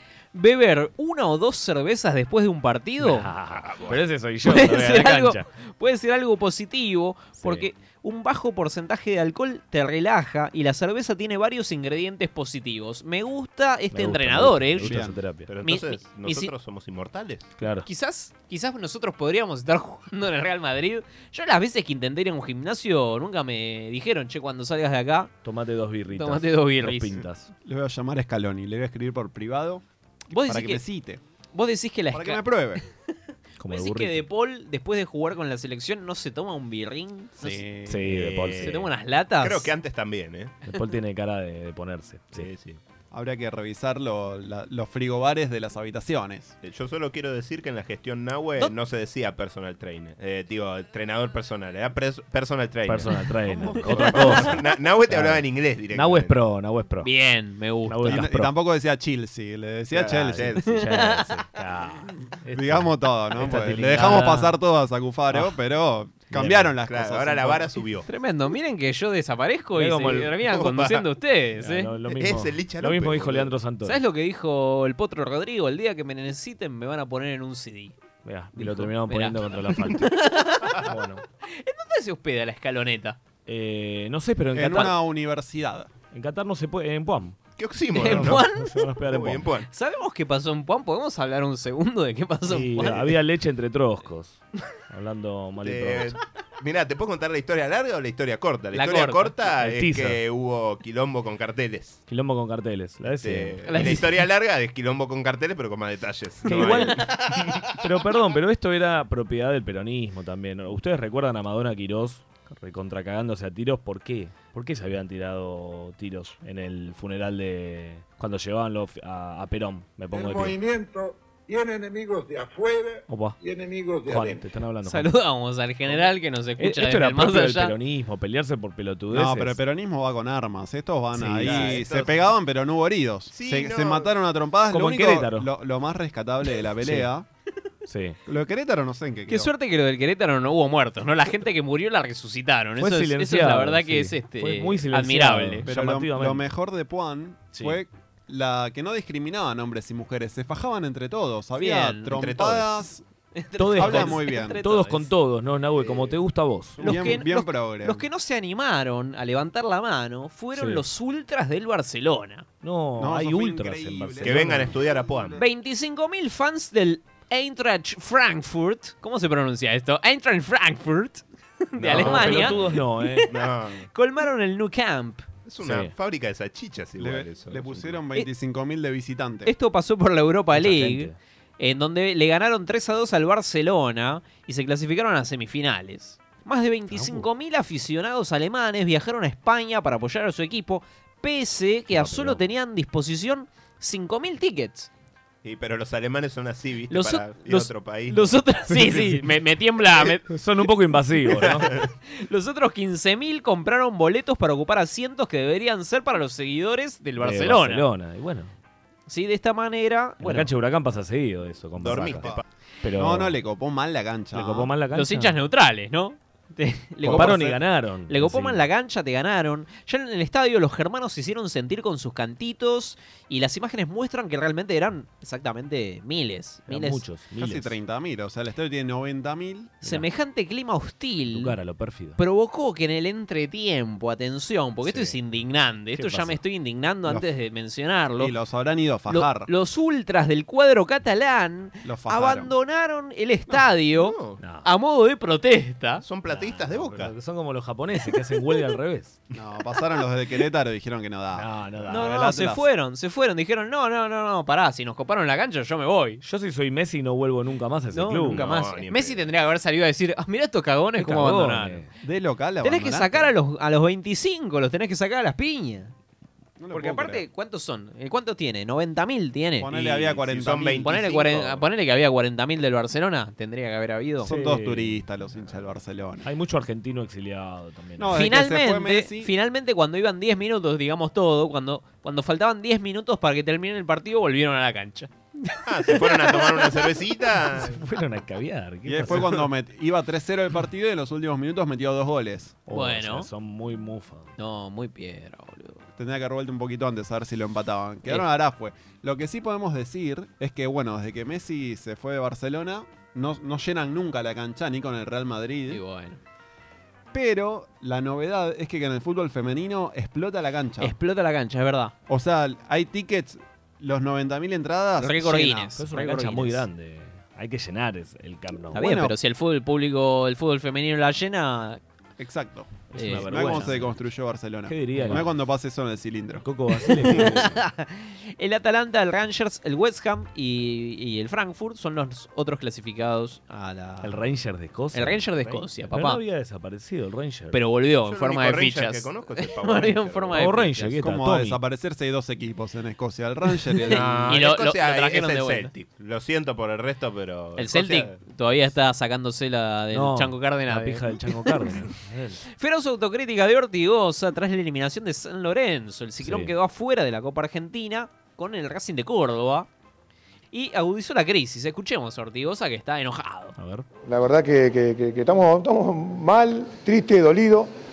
Beber una o dos cervezas después de un partido. Ah, pero ese soy yo, puede, todavía en ser la algo, este cancha. puede ser algo positivo porque un bajo porcentaje de alcohol te relaja y la cerveza tiene varios ingredientes positivos. Me gusta este Me gusta, entrenador, me ¿eh? gusta, me gusta su terapia. Pero entonces, ¿nosotros somos inmortales. Claro. Quizás, quizás nosotros podríamos estar jugando en el Real Madrid. Yo las veces que intenté ir a un gimnasio nunca me dijeron, che, cuando salgas de acá, Tomate dos birritas. Tomate dos birris. pintas. Le voy a llamar a Scaloni, le voy a escribir por privado Vos para decís que, que- me cite. vos decís que la Para que esca- me pruebe. Como ¿Vos decís que De Paul, después de jugar con la selección, no se toma un birrín? No Sí. se- Sí, De Paul, Eh, ¿Se sí. toma unas latas? Creo que antes también, ¿eh? Después tiene cara de, de ponerse. Sí. Habrá que revisar lo- la- los frigobares de las habitaciones. Eh, Yo solo quiero decir que en la gestión Nahue no se decía personal trainer. Eh, digo, entrenador personal. Era pres- personal trainer. Personal trainer. Otra cosa. Na- Nahue te hablaba en inglés directamente. Nahu es pro, Nahu es pro. Bien, me gusta. Y, y tampoco decía Chelsea, le decía Claro, Chelsea. Chelsea, claro. Este, Digamos todo, ¿no? Esta Porque Le tilingada. dejamos pasar todo a Sacufaro, Ah. pero cambiaron las cosas. un poco. Tremendo. Miren que yo desaparezco y Mira se como el- terminan Opa. conduciendo ustedes. Mira, ¿eh? lo- lo mismo- Es el Licha lo López, mismo dijo boludo. Leandro Santoro. ¿Sabes lo que dijo el Potro Rodrigo? El día que me necesiten me van a poner en un CD. Mirá, y Dijo, lo terminaron mirá. poniendo contra la falta. bueno. ¿En dónde se hospeda la escaloneta? Eh, no sé, pero en, En Qatar. una universidad. En Qatar no se puede. En Puam. ¿Qué Eh, ¿En Puan? No se van a hospedar en Muy bien, Puam. ¿Sabemos qué pasó en Puan? ¿Podemos hablar un segundo de qué pasó Sí, en Puan? había leche entre troscos. Hablando mal y Te- pronto. Eh, mirá, ¿te puedo contar la historia larga o la historia corta? La, La historia corta. corta, El es teaser. que hubo quilombo con carteles. Quilombo con carteles. La de Este, siempre. y la historia larga es quilombo con carteles, pero con más detalles. Que No eh. igual- hay- Pero perdón, pero esto era propiedad del peronismo también. ¿no? ¿Ustedes recuerdan a Madonna Quirós recontracagándose a tiros? ¿Por qué? ¿Por qué se habían tirado tiros en el funeral de. cuando llevaban los- a, a Perón? Me El pongo de pie. movimiento tiene enemigos de afuera Opa. y enemigos de Juan, adentro. te están hablando. Juan. Saludamos al general que nos Eh, escucha Esto desde era el más propio del allá. peronismo, pelearse por pelotudeces. No, pero el peronismo va con armas. Estos van Sí, ahí. claro, Se estos- pegaban, pero no hubo heridos. Sí, se, no. se mataron a trompadas. Como lo, en único- Querétaro. lo, lo más rescatable de la pelea. Sí. Lo de Querétaro no sé en qué Qué quedó. suerte que lo del Querétaro no hubo muertos, ¿no? La gente que murió la resucitaron. Eso Fue es, eso es la silenciado, verdad sí. que es este, Fue muy silenciado, admirable. Pero lo, lo mejor de Puan Sí. fue la que no discriminaban hombres y mujeres. Se fajaban entre todos. Había Bien, entre trompadas. Todos Habla con- muy bien. Todos con todos, ¿no, Nahue? Como te gusta a vos. Los que, los- progre. los que no se animaron a levantar la mano fueron Sí. los ultras del Barcelona. No, No, hay eso fue ultras en increíble. Barcelona. Que vengan a estudiar a Puan. 25.000 fans del Eintracht Frankfurt. ¿Cómo se pronuncia esto? Eintracht Frankfurt de No, Alemania. pelotudos no, ¿eh? No. Colmaron el New Camp. Es una fábrica de salchichas igual Le, eso. le Eh, pusieron 25.000 de visitantes. Esto pasó por la Europa Mucha League, gente. en donde le ganaron 3 a 2 al Barcelona y se clasificaron a semifinales. Más de 25.000 aficionados alemanes viajaron a España para apoyar a su equipo, pese que a solo tenían disposición 5.000 tickets. Sí, pero los alemanes son así, ¿viste? Los Para o- ir a los- otro país. los otros- sí, sí, me- me tiembla, me- Son un poco invasivos, ¿no? Los otros 15.000 compraron boletos para ocupar asientos que deberían ser para los seguidores del De Barcelona. Eh, Barcelona, y bueno. Sí, de esta manera, En bueno, la cancha de Huracán pasa seguido eso. Con Dormiste, Pasaca. pa. Pero No, no, le copó mal la cancha. ¿eh? Le copó mal la cancha. los hinchas neutrales, ¿no? Te- Coparon copaste- y ganaron. Le copaban Sí. la cancha, te ganaron. Ya en el estadio los germanos se hicieron sentir con sus cantitos y las imágenes muestran que realmente eran exactamente miles. miles. Casi 30.000, o sea, el estadio tiene 90.000. Semejante clima hostil Cara, lo pérfido. Pues, provocó que en el entretiempo, atención, porque esto es indignante, ¿Qué esto ya pasa? me estoy indignando Los- antes de mencionarlo. Y los habrán ido a Lo- fajar. los ultras del cuadro catalán los fajaron. abandonaron el estadio No. a modo de protesta. Son platistas de boca. Son como los japoneses que hacen huelga al revés. No, pasaron los de Querétaro y dijeron que no da. No, no da. No, no, no, se fueron, se fueron. Dijeron, no, no, no, no, pará, si nos coparon la cancha, yo me voy. Yo si soy Messi no vuelvo nunca más a ese No, club. nunca más. Messi tendría que haber salido a decir, ah, mirá estos cagones Qué cómo cagones. abandonaron. De local Tenés que sacar a los, a los 25, los tenés que sacar a las piñas. Porque aparte, ¿cuántos son? Eh, ¿Cuántos tiene? ¿90.000 tiene? Ponele Y había si 40.000. son 25. Ponele, cuaren- Ah, ponele que había 40.000 del Barcelona, tendría que haber habido. Son todos turistas los hinchas del Barcelona. Hay mucho argentino exiliado también. finalmente, finalmente, cuando iban 10 minutos, digamos todo, cuando, cuando faltaban 10 minutos para que termine el partido, volvieron a la cancha. se fueron a tomar una cervecita. Se fueron a caviar. Y después cuando met- iba 3-0 el partido y en los últimos minutos metió dos goles. Bueno. Oh, son muy mufas. No, muy piedra, boludo. Tendría que haber vuelto un poquito antes a ver si lo empataban. Quedaron Eh. a Arafue. Lo que sí podemos decir es que, bueno, desde que Messi se fue de Barcelona, no, no llenan nunca la cancha ni con el Real Madrid. Pero la novedad es que en el fútbol femenino explota la cancha. Explota la cancha, es verdad. O sea, hay tickets, los 90.000 entradas. Récord llena. Guinness. Pero es una Récord cancha muy Guinness. grande. Hay que llenar es- el Camp Nou. Está bien, Bueno. pero si el fútbol público, el fútbol femenino la llena. Exacto. Es una no es vergüenza. como se construyó Barcelona. ¿Qué diría No el- es cuando pase eso en el cilindro. Coco el Atalanta, el Rangers, el West Ham y, y el Frankfurt son los otros clasificados a la. Ah. El Ranger de Escocia. El Ranger de Escocia, Pero papá. no había desaparecido el Ranger. Pero eh, volvió en el forma de único Ranger fichas. que conozco es el Power volvió en Ranger. forma Power de Ranger, fichas. ¿qué tal, Como a desaparecerse hay dos equipos en Escocia, el Ranger y el No, Y lo- Escocia lo- lo es trajeron el de vuelta. Celtic. Lo siento por el resto, pero. El Escocia- Celtic todavía está sacándose la del No, Chanco Cárdenas. La pija del Chango Cárdenas. Feroz autocrítica de Ortigosa tras la eliminación de San Lorenzo. El ciclón Sí. quedó afuera de la Copa Argentina con el Racing de Córdoba y agudizó la crisis. Escuchemos a Ortigosa que está enojado. A ver. La verdad que, que- que- que estamos, estamos mal, triste, dolido,